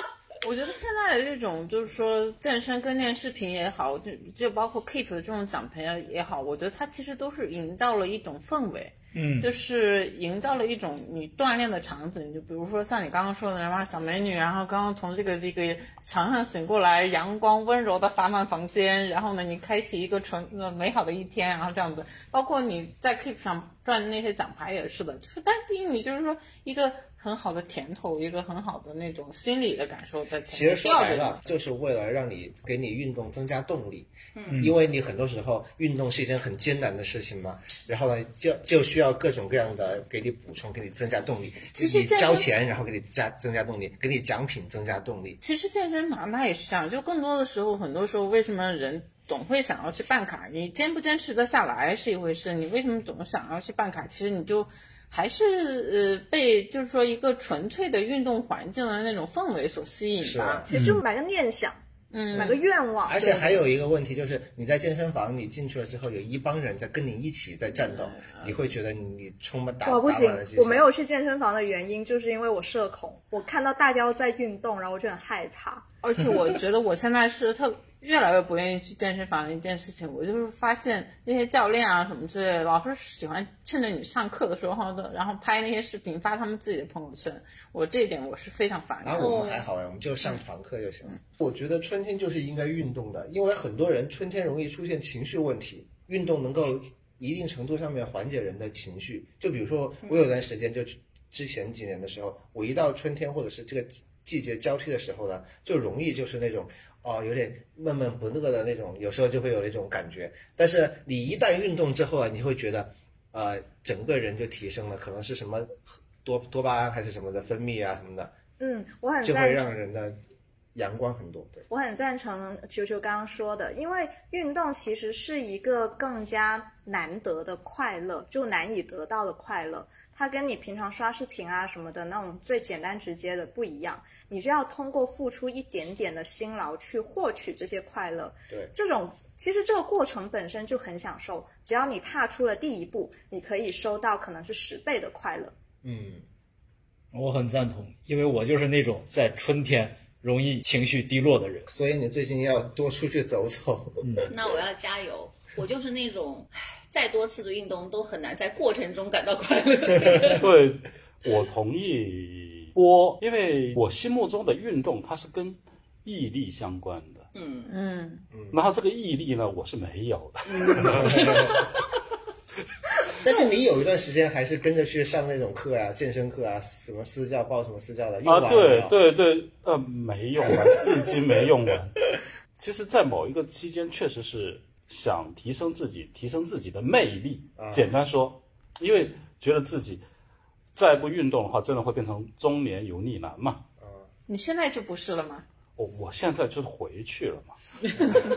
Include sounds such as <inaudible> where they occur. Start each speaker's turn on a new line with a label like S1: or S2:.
S1: 我觉得现在的这种就是说健身跟练视频也好，就就包括 Keep 的这种奖牌啊也好，我觉得它其实都是营造了一种氛围，
S2: 嗯，
S1: 就是营造了一种你锻炼的场景。就比如说像你刚刚说的，然后小美女，啊然后刚刚从这个这个床上醒过来，阳光温柔的洒满房间，然后呢，你开启一个纯呃美好的一天，然后这样子。包括你在 Keep 上赚的那些奖牌也是的，就是单给你就是说一个很好的甜头，一个很好的那种心理的感受在前
S3: 其实
S1: 面
S3: 说
S1: 吊
S3: 白
S1: 着
S3: 了
S1: 你。，
S3: 就是为了让你给你运动增加动力，
S4: 嗯
S3: 因为你很多时候运动是一件很艰难的事情嘛，然后呢，就就需要各种各样的给你补充，给你增加动力。
S1: 其实
S3: 你
S1: 这样
S3: 交钱，然后给你加增加动力，给你奖品增加动力。
S1: 其实健身房它也是这样，就更多的时候，很多时候为什么人总会想要去办卡？你坚不坚持得下来是一回事，你为什么总想要去办卡？其实你就还是呃被就是说一个纯粹的运动环境的那种氛围所吸引
S3: 是
S1: 吧。
S3: 啊
S5: 其实就买个念想，
S1: 嗯，
S5: 买个愿望，
S3: 而且还有一个问题就是，你在健身房你进去了之后，有一帮人在跟你一起在战斗，
S4: 嗯
S3: 你会觉得你你充满打
S5: 我不
S3: 打
S5: 行
S3: 满了激，情。
S5: 我没有去健身房的原因就是因为我社恐，我看到大家都在运动，然后我就很害怕。
S1: 而且我觉得我现在是特越来越不愿意去健身房的一件事情，我就是发现那些教练啊什么之类的，老是喜欢趁着你上课的时候的，然后拍那些视频发他们自己的朋友圈，我这一点我是非常反
S3: 然
S1: 感
S3: 后嗯
S1: 的。
S3: 我们还好哎，我们就上团课就行了。我觉得春天就是应该运动的，因为很多人春天容易出现情绪问题，运动能够一定程度上面缓解人的情绪。就比如说，我有段时间就之前几年的时候，我一到春天或者是这个季节交替的时候呢，就容易就是那种。哦，有点闷闷不乐的那种，有时候就会有那种感觉。但是你一旦运动之后啊，你会觉得，呃，整个人就提升了，可能是什么多多巴胺还是什么的分泌啊什么的，
S5: 嗯，我很
S3: 就会
S5: 赞
S3: 让
S5: 成，
S3: 人的阳光很多。对，
S5: 我很赞成球球刚刚说的，因为运动其实是一个更加难得的快乐，就难以得到的快乐。它跟你平常刷视频啊什么的那种最简单直接的不一样，你是要通过付出一点点的辛劳去获取这些快乐。
S3: 对
S5: 这种其实这个过程本身就很享受，只要你踏出了第一步，你可以收到可能是十倍的快乐。
S3: 嗯，
S2: 我很赞同，因为我就是那种在春天容易情绪低落的人。
S3: 所以你最近要多出去走走。
S4: 那我要加油！我就是那种，唉再多次的运动都很难在过程中感到快乐。
S6: 哎对，我同意波，因为我心目中的运动它是跟毅力相关的，
S4: 嗯，
S1: 嗯，
S6: 那它这个毅力呢，我是没有的。
S3: 但是你有一段时间还是跟着去上那种课啊，健身课啊，什么私教报什么私教的，用
S6: 啊，
S3: 完
S6: 对
S3: 了没有
S6: 对对，呃，没用
S3: <laughs>
S6: 完，至今没用完。其实，在某一个期间，确实是想提升自己，提升自己的魅力。
S3: 啊
S6: 简单说，因为觉得自己再不运动的话，真的会变成中年油腻男嘛。
S3: 嗯
S1: 你现在就不是了吗？
S6: 我我现在就是回去了嘛。